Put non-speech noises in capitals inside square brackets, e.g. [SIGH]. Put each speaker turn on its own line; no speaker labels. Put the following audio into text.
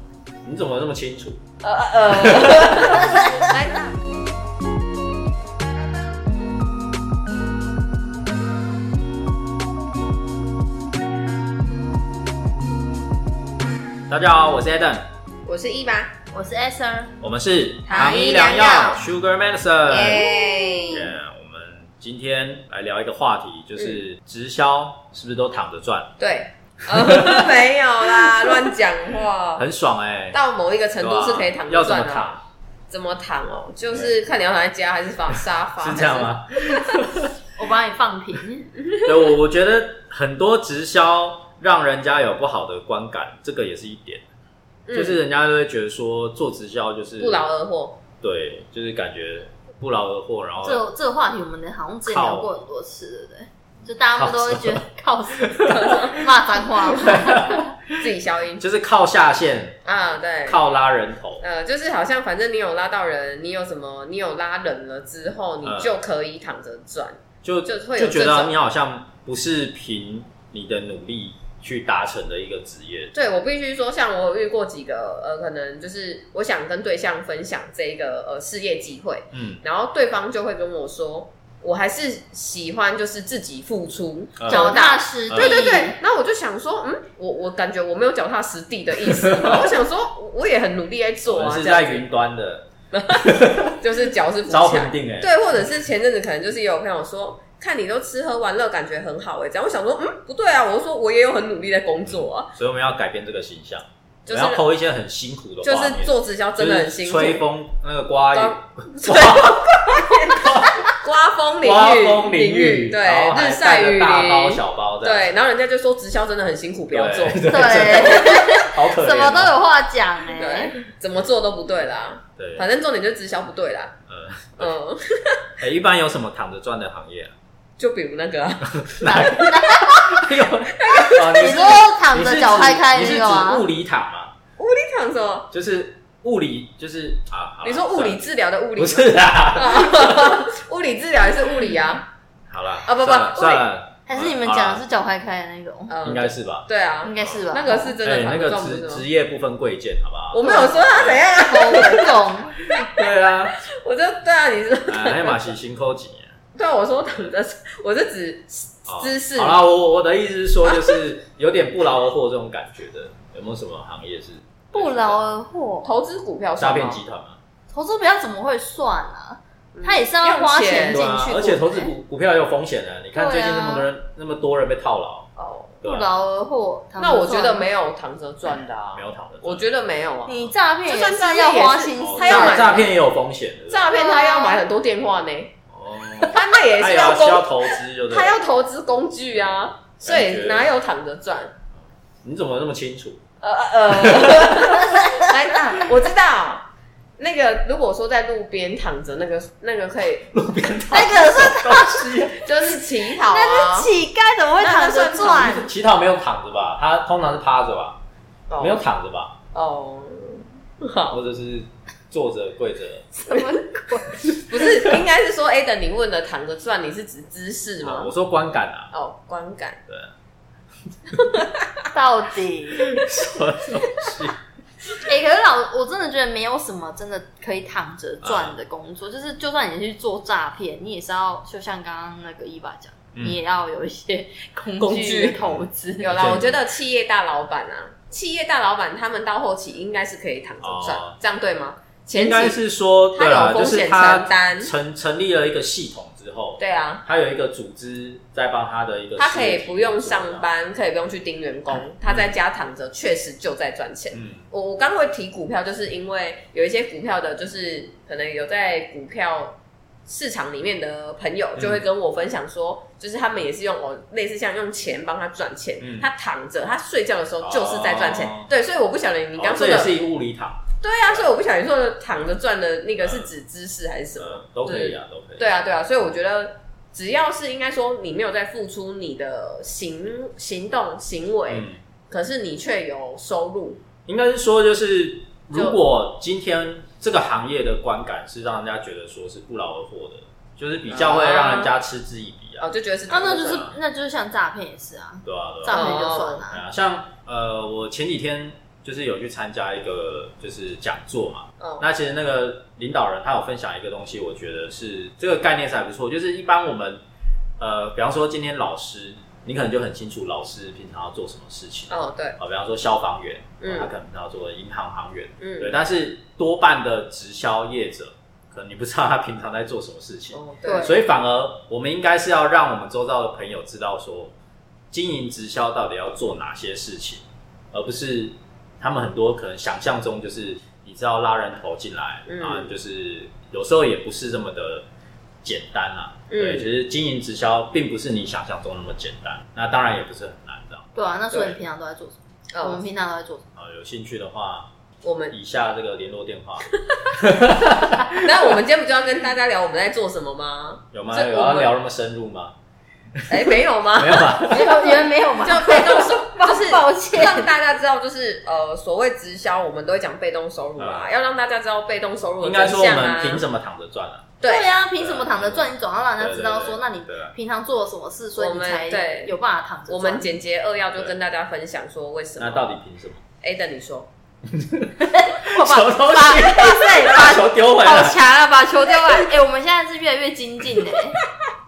你怎么那么清楚？
呃呃，来打。
大家好，我是 Adam，
我是一吧，
我是 S R，
我们是
糖衣良药
Sugar Medicine。
耶，
Yeah，我们今天来聊一个话题，就是
嗯
直销是不是都躺着赚？
[LAUGHS] 对，呃没有 [LAUGHS] 啦，乱讲话。
很爽哎，
到某一个程
对
度
吧
是可以躺
要
着
怎么
赚的啊。
躺？
怎么躺哦？就是看你要躺在家还是放沙发？
[LAUGHS] 是这样吗？
我帮你放平，
对，我我觉得很多直销让人家有不好的观感，这个也是一点，
还？
就是人家都会觉得说做直销就是
嗯嗯不劳而获。
对，就是感觉不劳而获，然后
这个这个话题我们好像之前聊过很多次，对不对？就大家不都会觉得靠死骂脏话吗？
自己消音
就是靠下线，
啊，对，
靠拉人头，
呃，就是好像反正你有拉到人，你有什么，你有拉人了之后，你
嗯
就可以躺着赚。
就
就会有
就觉
这
得
种
你好像不是凭你的努力去达成的一个职业，
对我必须说，像我有遇过几个呃，可能就是我想跟对象分享这个呃事业机会，
嗯，
然后对方就会跟我说，我还是喜欢就是自己付出，
嗯
脚踏实地，
对对对，，那我就想说，嗯，我我感觉我没有脚踏实地的意
[LAUGHS]
思，我想说我我也很努力在做
我
啊，
们是
这样
在
子
云端的
就是脚是浮
招
起
魂
来，
定哎，
对，或者是前阵子可能就是有朋友说，看你都吃喝玩乐，感觉很好哎、这样我想说，嗯，不对啊，我就说我也有很努力在工作啊，
所以我们要改变这个形象，
就
我
是
们要剖一些很辛苦的
就
嗯画面，
是做直销真的很辛苦，
就是吹风那个刮雨， [LAUGHS]
吹刮风淋
刮
雨，
风淋雨，
对，
然后还
日晒
带着
雨
大包
淋，
小包的，
对，然后人家就说直销真的很辛苦，不
对，
要做，
[LAUGHS] 对，
对，
好可怜哦，
什么都有话讲哎，
对，怎么做都不对啦，
对，
反正重点就是直销不对啦，
呃，
嗯，
哎，一般有什么躺着赚的行业啊？
就比如那个
[LAUGHS]
啊
有，哦
你
你
说躺着脚开开
你是
那
指
个吗
物？理躺吗？
你讲什么？
就是物理，就是啊，好啦
你说物理
算了
治疗的物理
不，是啊？
[LAUGHS] 物理治疗也是物理啊，
好了
啊不不
算了
物理
算了，
还是你们
好啦
讲的是脚开开的那种？
嗯，
应该是吧？
对啊
应，该是吧？
那个是真的
哎，
躺
那
着
个
撞不
职
是吗
职业不分贵贱，好不好？
[LAUGHS] 我没有说他怎样，啊
头肿，
对啊，
我就对啊，你是
哎，马西辛苦几年。
对啊，我说躺着，我是指姿势
哦好啦，我我的意思是说，就是有点不劳而获这种感觉的，有没有什么行业是
不劳而获。
投资股票
诈
算吗
骗集团嘛？
投资票怎么会算啊？
嗯
他也是要花钱
用
对
进
啊
去，，
而且投资股股票也有风险的。你看
对
最
啊
近那么多人那么多人被套牢，
哦，
对
不
吧
劳而获。
那我觉得没有躺着赚的啊
没，有躺的，
我觉得没有啊，
你诈骗，
就算诈
是
骗
要
也是
花心思啊
哦，
他要
诈
买
诈骗也有风险的，
诈骗他要买很多电话呢，
[LAUGHS] 哦，
他那也
他
是
也要需要
工，
投资，就对
他
了。
要投资工具啊，所以哪有躺着赚？
你怎么那么清楚？ [LAUGHS]
呃呃，来啊，我知道。那个，如果说在路边躺着，那个那个可以，
路边套
那个是
东西，
就是乞讨
那
啊
是，乞丐，怎么会躺着赚？
乞讨没有躺着吧？他通常是趴着吧，
哦
没有躺着吧，
哦， [LAUGHS] 好，
或者是坐着跪着。
什么鬼？
不是，应该是说 A 等你问的躺着赚，你是指姿势
啊
吗
我？说观感
[LAUGHS]
啊，
哦，观感，
对，
到底？
什么东西？
哎，可是老，我真的觉得没有什么真的可以躺着赚的工作，就是就算你去做诈骗，你也是要，就像刚刚那个伊爸讲，
嗯
你也要有一些工
工
具
具
的投资。
[LAUGHS] 有啦，我觉得企业大老板啊，企业大老板他们到后期应该是可以躺着赚，
哦
这样对吗？前
应该
期
是说，
他
对啊，
有
就
风
是
险
他
承担，
成成立了一个系统之后，
对啊，
他有一个组织在帮他的一个，
他可以不用上，班，可以不用去盯员工，他在家躺着确实就在赚钱。
嗯，
我我刚会提股票，就是因为有一些股票的，就是可能有在股票市场里面的朋友，
嗯
就会跟我分享说，就是他们也是用哦，类似像用钱帮他赚钱，
嗯
他躺着，他睡觉的时候就是在赚钱，
哦
对，所以我不晓得你刚
哦
说
这
的，
也是一物理塔，
对啊，所以我不晓得你说的躺着赚的那个
嗯
是指姿势还是什么，
呃，都可以啊，都可以，
对啊，对啊，所以我觉得。只要是应该说你没有在付出你的行行动行为，
嗯，
可是你却有收入，
应该是说就是
就
如果今天这个行业的观感是让人家觉得说是不劳而获的，就是比较会让人家嗤之以鼻啊，
哦，就觉得是
啊，那就是
对啊
那就是像诈骗也是啊，
对啊，对啊。
诈骗就算
哎
了、
呀，像呃，我前几天就是有去参加一个就是讲座嘛，
哦，
那其实那个领导人他有分享一个东西，我觉得是这个概念是还不错，就是一般我们呃，比方说今天老师，你可能就很清楚老师平常要做什么事情。
哦，对，
啊，比方说消防员，
嗯
他可能要做银行行员，
嗯，
对，但是多半的直销业者，可能你不知道他平常在做什么事情，
哦，
对
所以反而我们应该是要让我们周遭的朋友知道说，经营直销到底要做哪些事情，而不是他们很多可能想象中就是你知道拉人头进来
嗯
啊，就是有时候也不是这么的简单啊。对，
嗯，
其实经营直销并不是你想象中那么简单，那当然也不是很难的。
对啊，那所以
对
你平常都在做什么？我们
哦，
平常都在做什么？
啊，有兴趣的话，
我们，
以下这个联络电话
那我们今天不就要跟大家聊我们在做什么
[LAUGHS]
吗？
有吗？
这
有
我
要
们
聊那么深入吗？
哎，没有吗？
没有
[LAUGHS]
吧？
没有，你们没有吗？
就被
[LAUGHS]
动收，就是
抱歉
让大家知道，就是呃，所谓直销，我们都会讲被动收入啊，要让大家知道被动收入
应
的
该
真
说我
相
们
啊。
凭什么躺着赚啊？
对
对呀、啊，凭什么躺着赚？你总要让人家知道
对对
说，
对
那你
对啊
平常做了什么事，所以
我
你
们
才
对
有办法躺着赚。
我们简洁扼要就跟大家分享说为什么。
那到底凭什么？
a d 你说，
把
什么东
把
西
哇塞，
[LAUGHS] 把
[LAUGHS]
把
球丢回
好
来。
强啊！把球丢回来。哎、我们现在是越来越精进哎、